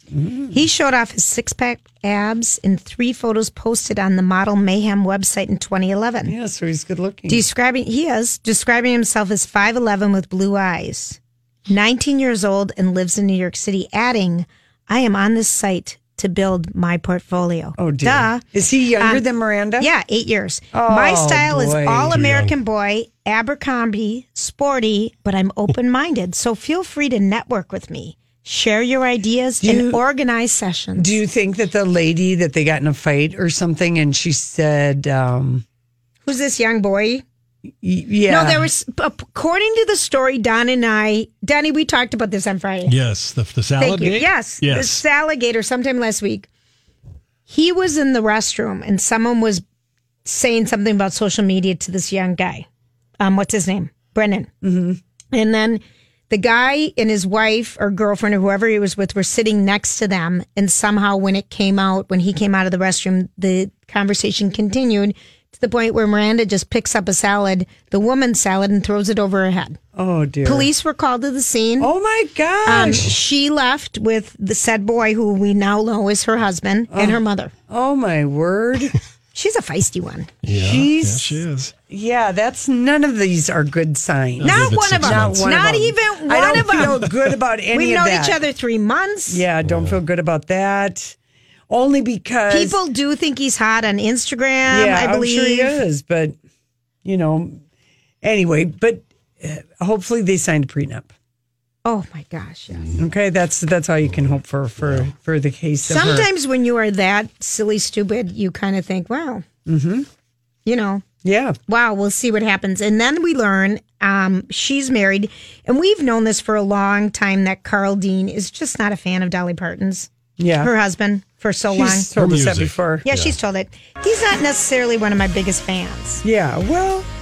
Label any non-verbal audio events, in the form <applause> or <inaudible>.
Mm. He showed off his six pack abs in three photos posted on the Model Mayhem website in 2011. Yeah, so he's good looking. Describing, he is describing himself as 5'11 with blue eyes, 19 years old, and lives in New York City, adding, I am on this site to build my portfolio. Oh, dear. Duh. Uh, Is he younger than Miranda? Yeah, eight years. Oh, my style is boy. all Too American boy, Abercrombie, sporty, but I'm open minded. so feel free to network with me, share your ideas, Do you- and organize sessions. Do you think that the lady that they got in a fight or something and she said, um, Who's this young boy? y- yeah. No, there was, according to the story, Don and I, Donnie, we talked about this on Friday. Yes, the, the salad. Thank you. gate? Yes. The Yes. Saligator sometime last week. He was in the restroom and someone was saying something about social media to this young guy. Um, what's his name? Brennan. Mm-hmm. And then the guy and his wife or girlfriend or whoever he was with were sitting next to them. And somehow, when it came out, when he came out of the restroom, the conversation continued to the point where Miranda just picks up a salad, the woman's salad, and throws it over her head. oh, dear. Police were called to the scene. Oh, my Um, gosh. she left with the said boy, who we now know is her husband, and her mother. oh, my word. <laughs> She's a feisty one. Yeah, She's- yeah, she is. Yeah, that's none of these are good signs. Not I'll give it one of six them. months. of Not them. even I one don't of them. feel good <laughs> about any We've of known that. each other three months. Yeah, don't feel good about that. Only because People do think he's hot on Instagram, yeah, I believe. am sure he is, but you know, anyway. But uh, hopefully they signed a prenup. Oh my gosh. yes. Okay, that's that's all you can hope for for for the case. of her. Sometimes when you are that silly, stupid, you kind of think, wow, Mhm. you know, yeah, wow, we'll see what happens. And then we learn um, she's married. And we've known this for a long time that Carl Dean is just not a fan of Dolly Parton's, yeah. her husband, for so long. She's told us that music. before. yeah, she's told it. He's not necessarily one of my biggest fans. Yeah, <laughs> well,